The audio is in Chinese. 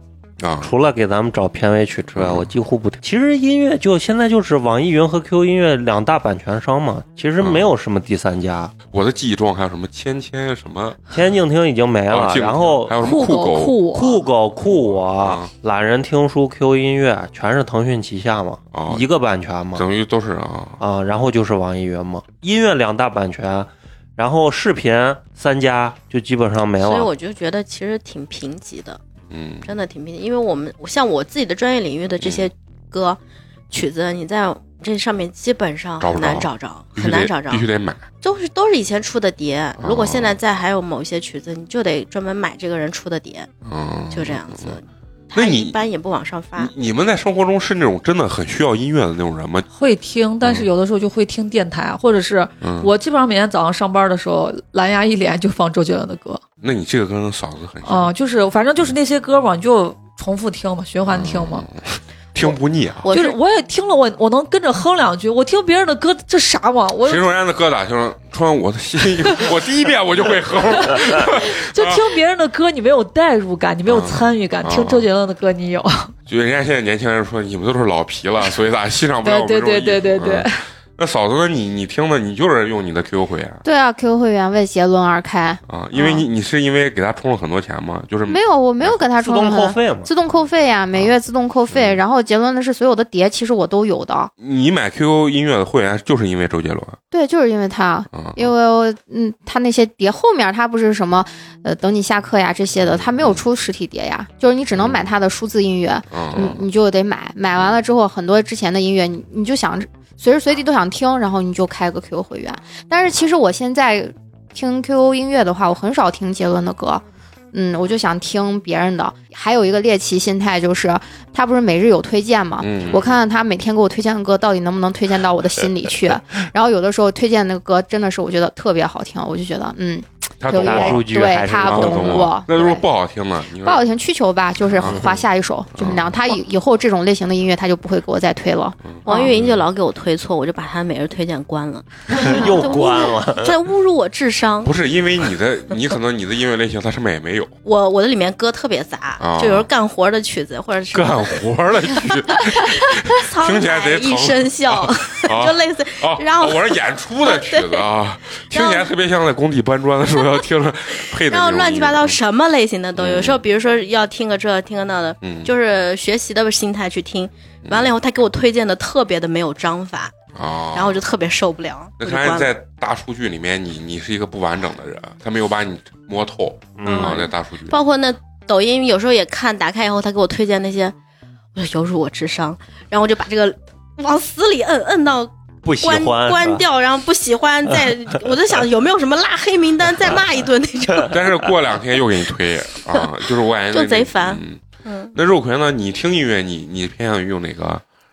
啊，除了给咱们找片尾曲之外，嗯我几乎不听。其实音乐就现在就是网易云和 QQ 音乐两大版权商嘛，其实没有什么第三家。我的记忆中还有什么芊芊啊什么天静听已经没啊了，，静然后还有什么酷酷狗狗酷我酷狗、酷我啊、懒人听书、QQ 音乐全是腾讯旗下嘛，啊，一个版权嘛。等于都是啊啊，然后就是网易云嘛，音乐两大版权，然后视频三家就基本上没所以了。我就觉得其实挺贫瘠的，嗯真的挺贫瘠。因为我们像我自己的专业领域的这些歌、曲子，你在这上面基本上找不很难着找着，必很须难找着得哦必，须得买都是都是以前出的碟。如果现在再还有某一些曲子，你就得专门买这个人出的碟，嗯，就这样子。那他你嗯一般也不往上发，你你们在生活中是那种真的很需要音乐的那种人吗？会听，但是有的时候就会听电台，或者是嗯，我基本上每天早上上班的时候，蓝牙一连就放周杰伦的歌，那你这个跟嫂子很像哦啊、就是反正就是那些歌嘛，你就重复听嘛，循环听嘛。嗯听不腻啊。我就是我也听了，我我能跟着哼两句。我听别人的歌，这啥嘛？我谁说人家的歌打听穿我的新衣，我第一遍我就会哼。就听别人的歌，你没有代入感，你没有参与感。啊听周杰伦的歌，你有。就人家现在年轻人说你们都是老皮了，所以咋欣赏不了我对们这对种对对对艺术嗯。对那嫂子呢？你你听的，你就是用你的 QQ 会员对啊，Q 会员为杰伦而开。啊，因为你你是因为给他充了很多钱嘛，就是没有，我没有给他自充动很多扣费嘛，自动扣费啊呀，每月自动扣费。嗯然后杰伦的是所有的碟，其实我都有的。你买 QQ 音乐的会员就是因为周杰伦对，就是因为他，啊。因为我嗯，他那些碟后面他不是什么呃，等你下课呀这些的，他没有出实体碟呀，就是你只能买他的数字音乐，嗯你嗯你就得买。买完了之后，很多之前的音乐你你就想随时随地都想听，然后你就开个 QQ 会员。但是其实我现在听 QQ 音乐的话，我很少听杰伦的歌。嗯，我就想听别人的。还有一个猎奇心态就是，他不是每日有推荐吗？嗯我看看他每天给我推荐的歌到底能不能推荐到我的心 里去。然后有的时候推荐那个歌真的是我觉得特别好听，我就觉得嗯他懂有大一我，点数据对还是他啊能懂懂懂我那如果对不好听呢？你说不好听去球吧，就是啊划下一首，就是那样。他以以后这种类型的音乐他就不会给我再推了。王岳云就老给我推错，我就把他每日推荐关 了， 又关 了。在侮辱我智商。不是因为你的，你可能你的音乐类型它上面也没有我我的里面歌特别杂，啊就有时候干活的曲子或者是干活儿了去沧听起来海贼一疼 声笑，啊就。类似哦，然后我是演出 的曲子啊，听起来特别像在工地搬砖的时候要听着配的那种音乐，然后乱七八糟什么类型的都有。嗯有时候比如说要听个这听个那的，嗯，就是学习的心态去听。完了以后，他给我推荐的特别的没有章法，啊，然后我就特别受不了，那我就看关来了。在大数据里面，你你是一个不完整的人，他没有把你摸透啊，嗯，在大数据里。包括那抖音，有时候也看，打开以后他给我推荐那些，我就有辱我智商，然后我就把这个往死里摁，摁到不喜关欢关。掉，然后不喜欢， 再我在想有没有什么拉黑名单，再骂一顿那 种。但是过两天又给你 推啊，就是我感觉那就贼烦嗯嗯，那肉葵呢？你听音乐，你你偏向于用哪个